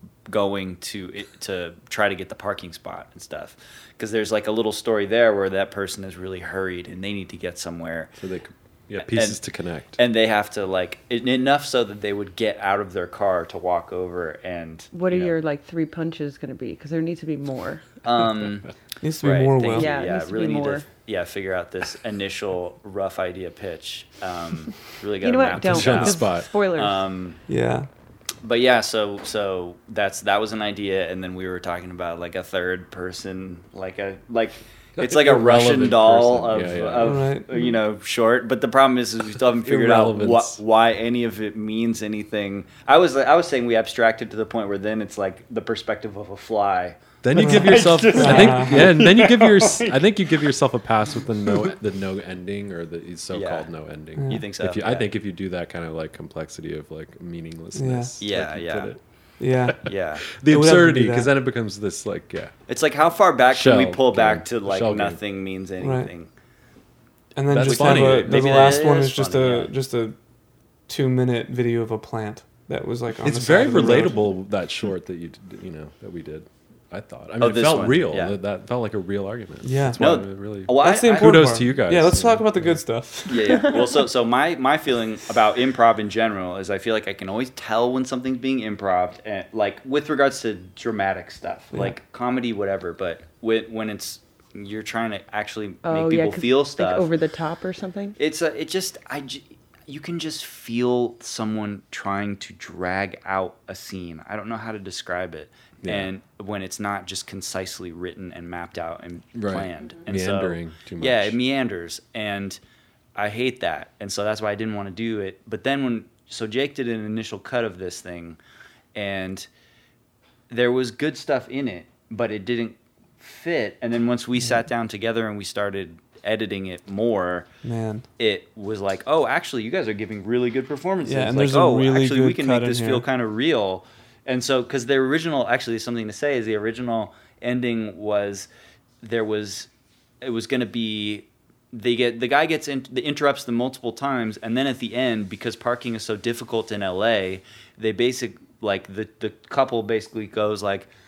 going to it, to try to get the parking spot and stuff because there's like a little story there where that person is really hurried and they need to get somewhere So they, c- yeah, pieces And- to connect. and they have to like en- enough so that they would get out of their car to walk over and What are you know, your like three punches going to be? Because there needs to be more. um needs to be Right, more thank well. you. Yeah, it needs to be really need more. to yeah figure out this initial rough idea pitch um really got You know map what? Don't. this on the out. Because spot. Spoilers. um Yeah. but yeah, so so that's that was an idea, and then we were talking about like a third person, like a like it's like a Russian Irrelevant doll of, person. Yeah, yeah. of Right. you know short. But the problem is, is we still haven't figured out what Irrelevance. why any of it means anything. I was I was saying we abstracted to the point where then it's like the perspective of a fly. Then you give yourself, I think, yeah, and then you give your, I think you give yourself a pass with the no, the no ending or the so-called no ending. You think so? If you, I Yeah. think if you do that kind of like complexity of like meaninglessness, Yeah. like you Yeah, put yeah. it- Yeah. Yeah, the It would have to be absurdity, because that. then it becomes this like, yeah, it's like how far back can Shell we pull back game. to like Shell game. nothing means anything? And then That's just funny. have a the Maybe that last one is is just funny, a yeah. just a two minute video of a plant that was like on it's the side very of the road. relatable that short that you, d- you know, that we did. I I thought. I mean, Oh, it this felt one, real. yeah. That, that felt like a real argument. Yeah. That's No, why I really. Well, That's the I- I- important Kudos part. to you guys. Yeah, let's Yeah. talk about the good stuff. yeah, yeah. Well, so so my my feeling about improv in general is I feel like I can always tell when something's being improv, and like with regards to dramatic stuff, like comedy, whatever. But when when it's you're trying to actually make people Oh, 'cause, feel like, stuff, over the top or something. it's a, it just I j- you can just feel someone trying to drag out a scene. I don't know how to describe it. And when it's not just concisely written and mapped out and Right. planned, and Meandering so, too Yeah, much. it meanders, and I hate that. And so that's why I didn't want to do it. But then when so Jake did an initial cut of this thing, and there was good stuff in it, but it didn't fit. And then once we Mm-hmm. sat down together and we started editing it more, Man. it was like, oh, actually, you guys are giving really good performances. Yeah, and like, there's a oh, really actually, we good can cut make this in feel here." kind of real. And so, because the original, actually, something to say is the original ending was there was, it was going to be. They get the guy gets in, the interrupts them multiple times, and then at the end, because parking is so difficult in LA, they basic like the the couple basically goes like,